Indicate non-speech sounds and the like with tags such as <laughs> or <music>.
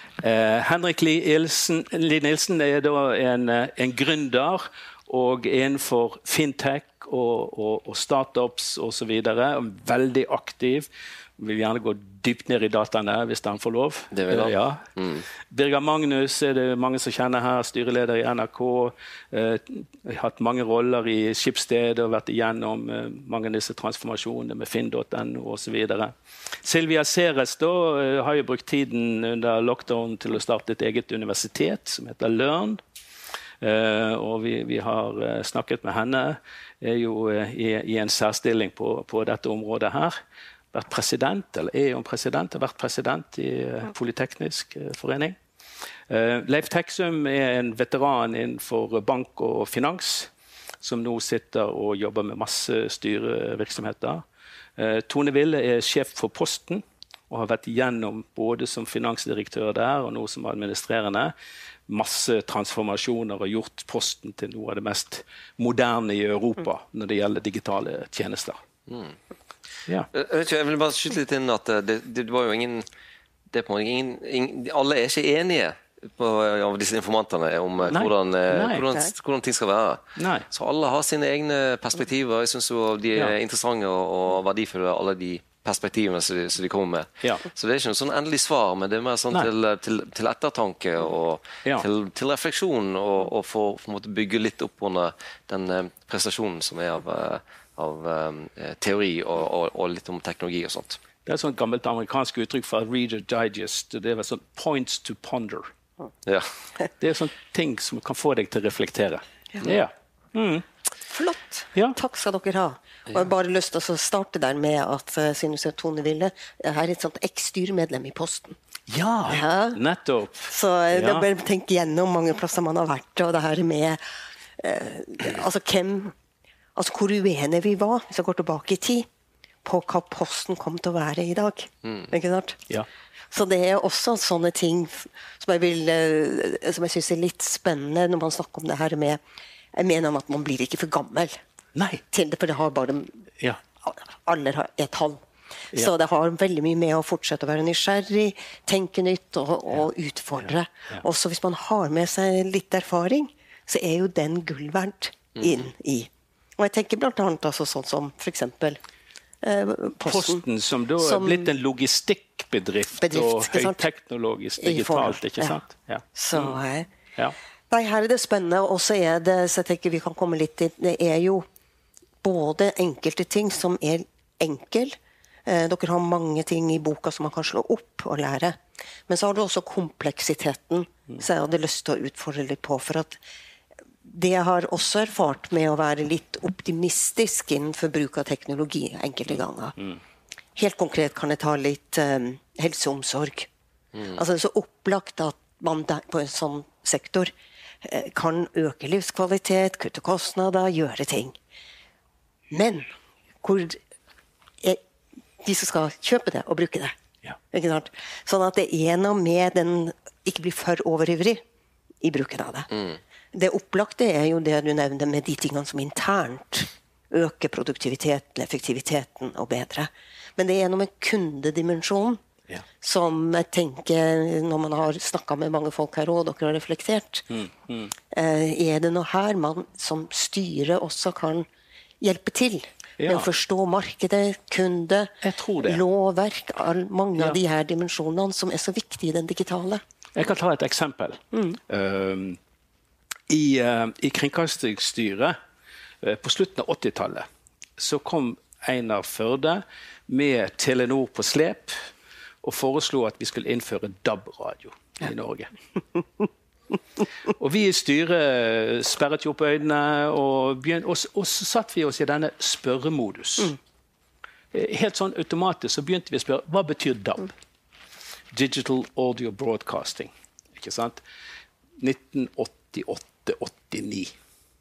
Eh, Henrik Lie Nilsen er da en, en gründer og innenfor fintech og, og, og startups osv. Veldig aktiv vil gjerne gå dypt ned i dataene hvis han får lov. Det vil han. Ja. Mm. Birger Magnus er det mange som kjenner her, styreleder i NRK. Eh, hatt mange roller i Skipsstedet og vært igjennom eh, mange av disse transformasjonene med finn.no osv. Silvia Ceres da, eh, har jo brukt tiden under lockdown til å starte et eget universitet som heter Learn. Uh, og vi, vi, har uh, snakket med henne. Er jo uh, i, i, en særstilling på, på, dette området her vært president, eller er jo president, har vært president i uh, Politeknisk uh, forening. Uh, Leif Teksum er en veteran innenfor bank og finans, som nå sitter og jobber med masse styrevirksomheter. Tone Ville er sjef for Posten og har vært igjennom både som finansdirektør der og nå som administrerende masse transformasjoner og gjort Posten til noe av det mest moderne i Europa når det gjelder digitale tjenester. Mm. Ja. Jeg, ikke, jeg, vil bare skyte litt inn at det, det var jo ingen, det på ingen, ingen Alle er ikke enige på, av disse informantene om Nei. hvordan, Nei, hvordan, hvordan, ting skal være. Nei. Så alle har sine egne perspektiver. Jeg syns de er ja. interessante og, og, verdifulle, alle de perspektivene som de, som de kommer med. Ja. Så det er ikke noe sånn endelig svar, men det er mer sånn til, til, til, ettertanke og til, til, refleksjon, og, og for, for å bygge litt opp under den eh, prestasjonen som er av av eh, teori og, og, og, litt om teknologi og sånt. Det er et sånt gammelt amerikansk uttrykk fra Reader Digest. Det er sånn 'points to ponder'. Ja. <laughs> Det er sånne ting som kan få deg til å reflektere. Ja. Mm. Flott. Ja. Takk skal dere ha. Og jeg har bare lyst til å starte der med at uh, synes jeg Tone Ville er et sånt eks-styremedlem i Posten. Ja, ja, nettopp. Så uh, ja. bare tenk gjennom mange plasser man har vært, og det her med eh, Altså hvem Altså hvor uenige vi var, hvis jeg går tilbake i tid, på hva Posten kom til å være i dag. Mm. Ikke sant? Ja. Så det er også sånne ting som jeg, vil, eh, som jeg syns er litt spennende når man snakker om det her med Jeg mener om at man blir ikke for gammel Nei. til det, for det har bare ja. Alder et tall. Ja. Så det har veldig mye med å fortsette å være nysgjerrig, tenke nytt og, og utfordre. Ja. Også hvis man har med seg litt erfaring, så er jo den gull verdt mm. inn i og jeg tenker bl.a. Altså sånn som f.eks. Eh, Posten, Posten, som da er blitt en logistikkbedrift bedrift, og høyteknologisk digitalt. ikke sant? Ja. Så, mm. ja. Nei, her er det spennende, og så er det så jeg tenker vi kan komme litt inn, Det er jo både enkelte ting som er enkel. Eh, dere har mange ting i boka som man kan slå opp og lære. Men så har du også kompleksiteten, så jeg hadde lyst til å utfordre litt på. For at det jeg har også erfart med å være litt optimistisk innenfor bruk av teknologi enkelte ganger. Helt konkret kan jeg ta litt um, helse og omsorg. Altså det er så opplagt at man der, på en sånn sektor eh, kan øke livskvalitet, kutte kostnader, gjøre ting. Men hvor er de som skal kjøpe det og bruke det? Ja. Sånn at det er noe med den Ikke blir for overivrig i bruken av det. Det opplagte er jo det du nevner med de tingene som internt øker produktiviteten, effektiviteten og bedre. Men det er noe med kundedimensjonen Ja. som jeg tenker, når man har snakka med mange folk her og dere har reflektert Mm, mm. Er det noe her man som styre også kan hjelpe til? Med å forstå markedet, kunde, lovverk, all, mange Ja. av de her dimensjonene som er så viktige i den digitale. Jeg kan ta et eksempel. Mm. Uh, i, eh, i Kringkastingsstyret eh, på slutten av 80-tallet så kom Einar Førde med Telenor på slep og foreslo at vi skulle innføre DAB-radio i Norge. <laughs> Og vi i styret sperret jo opp øynene, og, begynte, og, og så satt vi oss i denne spørremodus. Mm. Eh, helt sånn automatisk så begynte vi å spørre hva betyr DAB? Mm. Digital Audio Broadcasting. Ikke sant? 1988. 88-89.